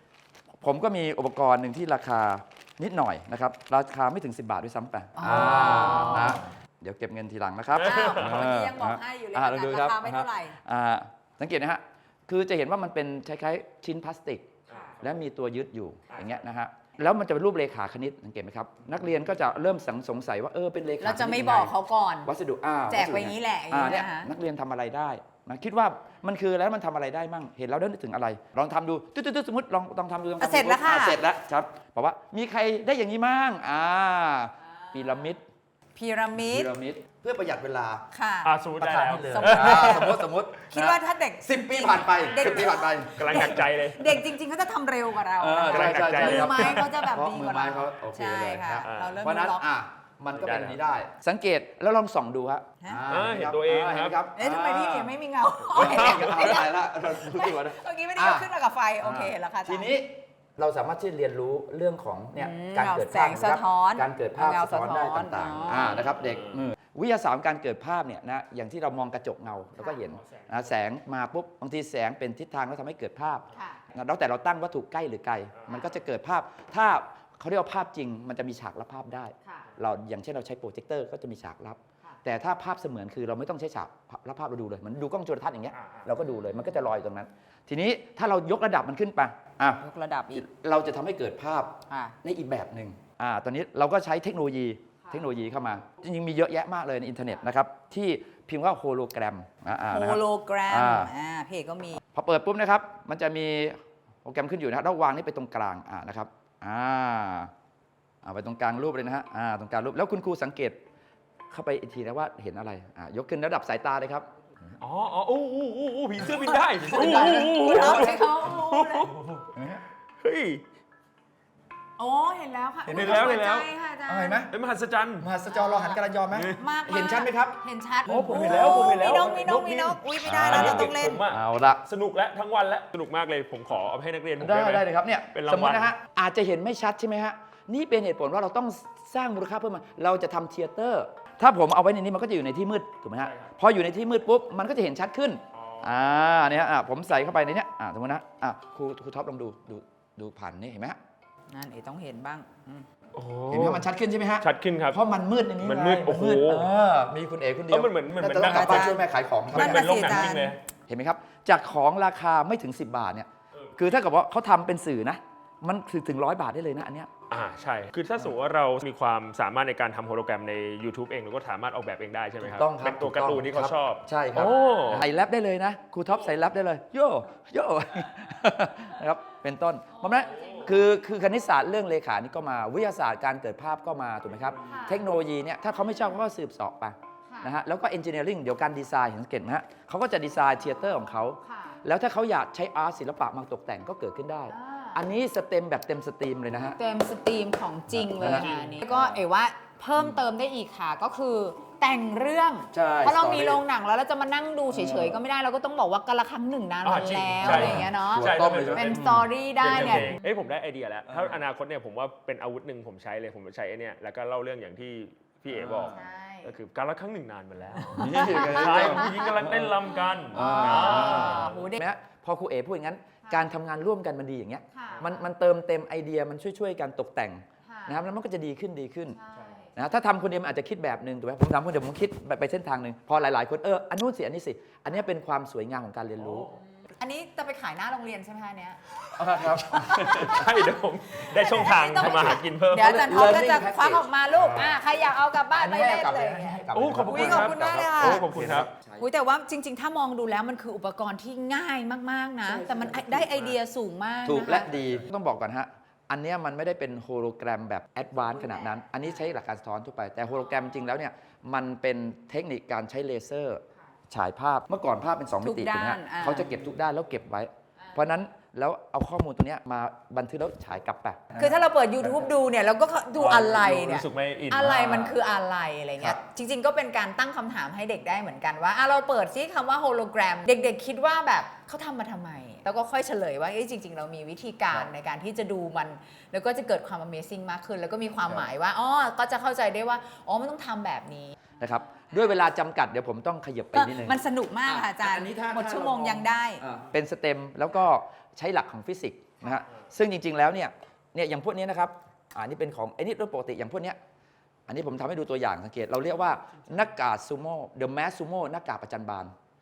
ผมก็มีอุปกรณ์หนึ่งที่ราคา นิดหน่อยนะครับ ราคาไม่ถึง 10 บาทด้วยซ้ำไปอ๋อนะเดี๋ยวเก็บเงินทีหลังนะครับอ้าวเมื่อกี้ยังบอกให้อยู่เลยอ่าลองดูครับราคาไม่เท่าไหร่อ่าสังเกตนะฮะคือจะเห็นว่ามันเป็นคล้ายๆชิ้นพลาสติก และมีตัวยึดอยู่อย่างเงี้ยนะฮะแล้วมันจะเป็นรูปเลขาคณิตสังเกตไหมครับ นักเรียนก็จะเริ่มสังสงสัยว่าเออเป็นเลขาเราจะไม่คณิตบยังอกงเขาก่อน วัสดุอ้าวแจกไปอย่างนี้แหละอย่างนี้อ่าเนี่ยนะคะนักเรียนทำอะไรได้ นะคิดว่ามันคือแล้วมันทำอะไรได้มั่งเห็นแล้วนึกถึงอะไร ลองทำดูตึ๊ดๆๆสมมติลองลองทำดูลองทำดูอะเสร็จแล้วค่ะอ่เสร็จแล้วครับบอกว่ามีใครได้อย่างนี้มั่งอ่าพีระมิดพีระมิพีดระมิดเพื่อประหยัดเวลาค่ะอ่าสมมติได้แล้วประสมธานมุติให้เลยอ่าสมมติสมมติคิดว่าถ้าเด็กสิบปีผ่านไปเด็กสิบปีผ่านไปกำลังหนักใจเลย เด็กจริง ๆเขาจะทำเร็วกว่าเราเออกำลังหนักใจมืเลยอครับไม้เขาจะแบบเพราะดีมืกอว่าไม้เราเขาโอเคใช่เลยค่ะนะเราเริ่มเพราะฉะนั้นล็อกอะ มันก็เป็นอย่างนี้ได้สังเกตแล้วลองส่องดูฮะฮะ อ่าเห็นตัวเองห็นไหมครับเอ๊ะทำไมพี่ไม่มีเงาอ่าเห็นแล้วตายละเราดูสิวะนะ เมื่อกี้ไม่ได้ยกขึ้นมากับไฟ โอเคแล้วค่ะอาจารย์ ทีนี้เราสามารถที่จะเรียนรู้เรื่องของเนี่ยอืมการเกิดแสภาพงสะท้อนการเกิดภาพเงาสะท้อนได้สะท้อนต่างอ๋อๆอ่ อ่านะครับเด็กอืมวิทยาศาสตร์การเกิดภาพเนี่ยนะอย่างที่เรามองกระจกเงาเราก็เห็นนะแสงมาปุ๊บบางทีแสงเป็นทิศทางแล้วทำให้เกิดภาพ ค่ะ แล้วแต่เราตั้งวัตถุใกล้หรือไกล มันก็จะเกิดภาพ ถ้าเขาเรียกว่าภาพจริง มันจะมีฉากรับภาพได้ค่ะ เราอย่างเช่นเราใช้โปรเจคเตอร์ก็จะมีฉากรับค่ะแต่ถ้าภาพเสมือนคือเราไม่ต้องใช้ฉากรับภาพเราดูเลยเหมันดูกล้องจุลทรรศน์อย่างเงี้ยอ่าๆเราก็ดูเลยมันก็จะลอยอยู่ตรงนั้น ทีนี้ถ้าเรายกระดับมันขึ้นไปอะยกระดับอีกเราจะทำให้เกิดภาพอะในอีกแบบหนึ่งอ่าตอนนี้เราก็ใช้เทคโนโลยีค่ะเทคโนโลยีเข้ามา จริงๆมีเยอะแยะมากเลยในอินเทอร์เน็ตนะครับที่พิมพ์ว่าโฮโลแกรมอ่าๆโฮนะครับโลแกรมอ่าอ่าเพจก็มี พอเปิดปุ๊บนะครับ มันจะมีโปรแกรมขึ้นอยู่นะครับแล้ววางนี่ไปตรงกลางอ่านะครับอ่า เอาไปตรงกลางรูปเลยนะฮะอ่าตรงกลางรูปแล้วคุณครูสังเกตเข้าไปอีกทีนะว่าเห็นอะไรอ่ายกขึ้นระดับสายตาเลยครับ อ๋ออ๋ออู้อู้อู้อู้ผีเสื้อบินได้ผีเสื้อบินได้อู้อู้อู้เราใช้เขาเลยเฮ้ย โอ้เห็นแล้วค่ะเห็นแล้วเห็นแล้วใจค่ะอาจารย์เอาเห็นไหมเป็นมหัศจรรย์ มหัศจรรย์เราหันกระยอมไหม มากเห็นชัดไหมครับ เห็นชัดโอ้ผมเห็นแล้วผมเห็นแล้วมีนกมีนกนกบินมีนก อุ้ยไม่ได้แล้วเราต้องเล่น ผมอะเอาละสนุกแล้วทั้งวันแล้วสนุกมากเลยผมขอเอาไปให้นักเรียนผมได้ได้ไหม ได้เลยครับเนี่ยเป็นรางวัล สมมตินะฮะอาจจะเห็นไม่ชัดใช่ไหมฮะ นี่เป็นเหตุผลว่าเราต้องสร้างมูลค่าเพิ่มมาเราจะทำเทเตอร์ ถ้าผมเอาไว้ในนี้มันก็จะอยู่ในที่มืดถูกไหมฮะพออยู่ในที่มืดปุ๊บมันก็จะเห็นชัดขึ้นอ๋ออ่าเนี่ยฮะอะผมใส่เข้าไปในเนี้ยอ่าสมมตินะอะครูครูท็อปลองดูดูดูผ่านนี่เห็นไหมฮะนั่นเอ๋ต้องเห็นบ้างอืมโอ้เห็นไหมมันชัดขึ้นใช่ไหมฮะชัดขึ้นครับ เพราะมันมืดในนี้มันมืดไงโอ้โหเออมีคุณเอกคุณเดียวเออมันเหมือนเหมือนแต่ต้องเหมือนกลับบ้านอาจารย์ช่วยแม่ขายของครับนั่นเป็นโลกหนังน่ะสิจริงเลย เห็นไหมครับ จากของราคาไม่ถึง 10 บาทเนี่ยคือถ้ากับว่าเขาทำเป็นสื่อนะ มันถึงถึงร้อยบาทได้เลยนะอันเนี้ย อ่าใช่ คือถ้าสมมติว่าเรามีความสามารถในการทำโฮโลแกรมใน YouTube เองเราก็สามารถออกแบบเองได้ใช่ไหมครับต้องครับเป็นตัวการ์ตูนที่เขาถูกชต้อองบใช่ครับ โอ้ ใส่แรปได้เลยนะครูท็อปใส่แรปได้เลย โยโย นะครับเป็นต้นเพราะฉะนั้นคือคือคณิตศาสตร์เรื่องเลขานี่ก็มาวิทยาศาสตร์การเกิดภาพก็มาถูกไหมครับค่ะเทคโนโลยีเนี่ยถ้าเขาไม่ชอบเขาก็สืบเสอบไปค่ะนะฮะแล้วก็เอนจิเนียริงเดี๋ยวการดีไซน์เห็นสังเกตไหมฮะเขาก็จะดีไซน์เทเตอร์ของเขา ค่ะแล้วถ้าเขาอยากใช้อาร์ตศิลปะมาตกแต่งก็เกิดขึ้นได้ อ่า อันนี้สเต็มแบบเต็มสตรีมเลยนะฮะ เต็มสตรีมของจริงเลยนะฮะค่ะอันนี้ก็เอ๋ว่าเพิ่มเติมได้อีกค่ะก็คือแต่งเรื่อง ใช่เพราะเรามี story โรงหนังแล้วเราจะมานั่งดูเฉยๆ ก็ไม่ได้เราก็ต้องบอกว่ากะละครั้งหนึ่งนานอ่าวันจริงแล้วใช่ อะไรอย่างเงี้ยเนาะหัวต้มเลยใช่ไหม เป็นสตอรี่ได้เนี่ยป็พลงเอ้ยผมได้ไอเดียแล้ว ถ้าอนาคตเนี่ยผมว่าเป็นอาวุธหนึ่งผมใช้เลยผมจะใช้ไอเนี่ยแล้วก็เล่าเรื่องอย่างที่พี่เอบอก ใช่ ก็คือการละครั้งหนึ่งนานมาแล้วนี่ไงชายกับผู้หญิงกำลังเต้นรำกันอ่า อ่าโหเด็ก เห็นไหมฮะพอครูเอพูดอย่างนั้น การทำงานร่วมกันมันดีอย่างเงี้ยค่ะมันมันเติมเต็มไอเดียมันช่วยๆกันตกแต่งค่ะนะครับแล้วมันก็จะดีขึ้นดีขึ้น ใช่ นะถ้าทำคนเดียวมันอาจจะคิดแบบหนึ่งถูกไหมผมทำคนเดียวผมคิดไปไปเส้นทางหนึ่งพอหลาย ๆ คนเอออันนู้นสิอันนี้สิ อันนี้เป็นความสวยงามของการเรียนรู้อั นนี้จะไปขายหน้าโรงเรียนใช่ไหมคะเนี้ยครับ ใช่เดี๋ยวผมได้ช่องทางทำมาหากินเพิ่ม เดี๋ยวอาจารย์ท็อปก็จะ Learning ควัก package ออกมาลูกอะใครอยากเอากลับบ้านอันไปนี้ให้เล่นกลับเลเลยยอย่างให้เงี้ยกลับโอ้เลยขอบคุณอุ๊ยครับขอบคุณมากเลยค่ะ โอ้ขอบคุณครับอุ้ยแต่ว่าจริง ๆ ถ้ามองดูแล้วมันคืออุปกรณ์ที่ง่ายมากๆนะ แต่มันได้ไอเดียสูงมากถูกนคและดีต้องบอกก่อนฮะ อันเนี้ยมันไม่ได้เป็นโฮโลแกรมแบบแอดวานซ์ขนาดนั้น อันนี้ใช้หลักการสะท้อนทั่วไป แต่โฮโลแกรมจริงแล้วเนี่ย มันเป็นเทคนิคการใช้เลเซอร์ ฉายภาพเมื่อก่อนภาพเป็น 2 มิติทุกถูกไหมด้าฮะนอ่า เขาจะเก็บทุกด้านแล้วเก็บไว้ เพราะฉะนั้นแล้วเอาข้อมูลตัวเนี้ยมาบันทึกแล้วฉายกลับไป คือถ้าเราเปิด YouTube ดูเนี่ยเราก็ดูอะไรเนี่ย รู้สึกไม่อินอะไรมันคืออะไรอะไรเงี้ครัยบ จริง ๆ ก็เป็นการตั้งคำถามให้เด็กได้เหมือนกันว่าอะเราเปิดซิคำว่าโฮโลแกรม เด็ก ๆ คิดว่าแบบเขาทำมาทำไม แล้วก็ค่อยเฉลยว่าเอ้ยจริง ๆ เรามีวิธีการในการที่จะดูมัน แล้วก็จะเกิดความ Amazing มากขึ้น แล้วก็มีความหมายว่าอ๋อก็จะเข้าใจได้ว่าอ๋อมันต้องทำแบบนี้ นะครับ ด้วยเวลาจำกัดเดี๋ยวผมต้องขยับไปนิดนึง มันสนุกมากค่ะอาจารย์อันนี้ถ้าหมดถ้าชั่วโมงเรามอง ยังได้เป็นสเต็มแล้วก็ใช้หลักของฟิสิกส์นะฮะซึ่งจริง ๆ แล้วเนี่ยเนี่ยอย่างพวกนี้นะครับอ่านี่เป็นของไอ้นี่โดยปกติอย่างพวกเนี้ยอันนี้ผมทำให้ดูตัวอย่างสังเกต เราเรียกว่าหน้ากากซูโม่เดอะแมสซูโม่หน้ากากประจันบาน